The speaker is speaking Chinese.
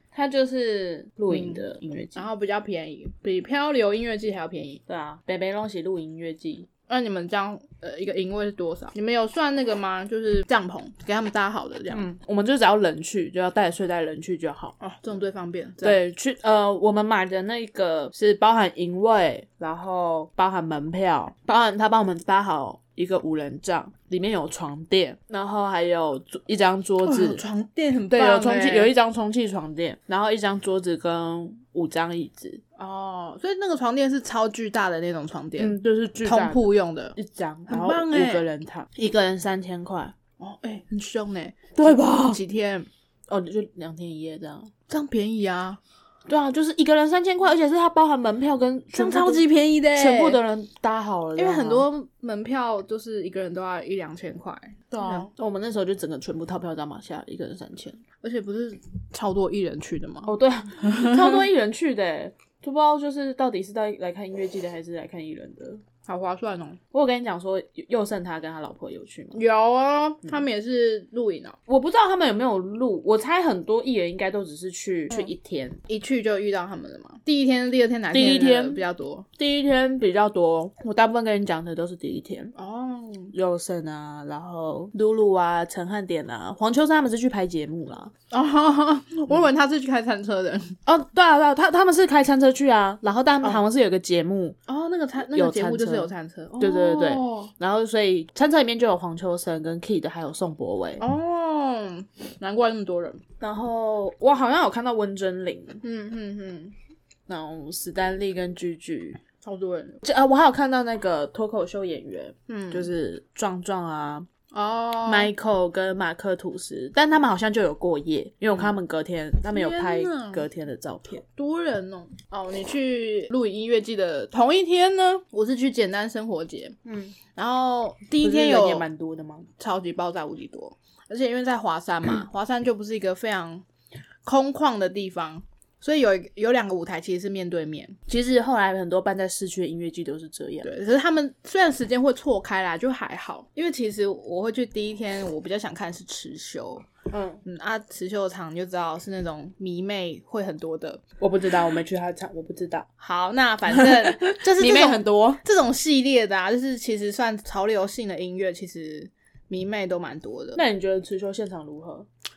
他就是嗯露营的音乐季嗯然。后比较便宜，比漂流音乐季还要便宜。对啊，北北东西露营音乐季，那你们这样呃一个营位是多少？你们有算那个吗？就是帐篷给他们搭好的这样。嗯，我们就只要人去，就要带睡袋人去就好。哦，这种最方便。这样，对，去呃，我们买的那个是包含营位，然后包含门票，包含他帮我们搭好一个五人帐，里面有床垫，然后还有桌一张桌哇子，哦床垫很棒对，欸。有充气，有一张充气床垫，然后一张桌子跟五张椅子，哦，所以那个床垫是超巨大的那种床垫，嗯，就是巨大通的铺用的。一张，很然后棒欸五个人躺，一个人三千块，哦，哎、很凶呢、对吧？几天？哦，就两天一夜这样。这样便宜啊，对啊，就是一个人三千块，而且是它包含门票跟这全样部都超级便宜的、欸全部的。人搭好了这因样为啊，很多门票就是一个人都要一两千块，对啊，我们那时候就整个全部套票到马下，一个人三千。而且不是超多一人去的吗？哦，对、 啊，超多艺人去的欸，就不知道就是到底是在来看音乐季的，还是来看艺人的。好划算哦！我有跟你讲说，佑佑胜他跟他老婆有去吗？有啊，他们也是露营哦，我不知道他们有没有录，我猜很多艺人应该都只是去、去一天，一去就遇到他们了嘛。第一天、第二天哪第一天的比较多？第一天比较多。我大部分跟你讲的都是第一天，哦，佑胜啊，然后露露啊，陈汉典啊，黄秋生他们是去拍节目啦。哦， 我以为他是去开餐车的。哦，对啊，对啊，他他们是开餐车去啊，然后但他们好像是有个节目，哦，那个餐那有个节目餐就是车有餐车。对对对对哦然后所以餐车里面就有黄秋生跟 Kid 还有宋博伟，哦，难怪那么多人。然后我好像有看到温真菱，嗯嗯嗯，然后史丹利跟呃居居，超多人。这啊我还有看到那个脱口秀演员，嗯，就是壮壮啊，哦， Michael 跟马克吐司，但他们好像就有过夜，因为我看他们隔天，他们有拍嗯天哪隔天的照片。多人哦。哦，你去录影音乐季的同一天呢，我是去简单生活节，嗯，然后第一不是天人有也蛮多的吗？超级爆炸无敌多，而且因为在华山嗯嘛，华山就不是一个非常空旷的地方，所以有一个有两个舞台其实是面对面。其实后来很多办在市区的音乐季都是这样。对，可是他们虽然时间会错开啦，就还好，因为其实我会去第一天，我比较想看是持修，嗯，嗯啊，持修的场你就知道是那种迷妹会很多的。我不知道，我没去他场，我不知道。好，那 反正就是迷这妹种很多，这种系列的啊，就是其实算潮流性的音乐，其实迷妹都蛮多的。那你觉得池修现场如何？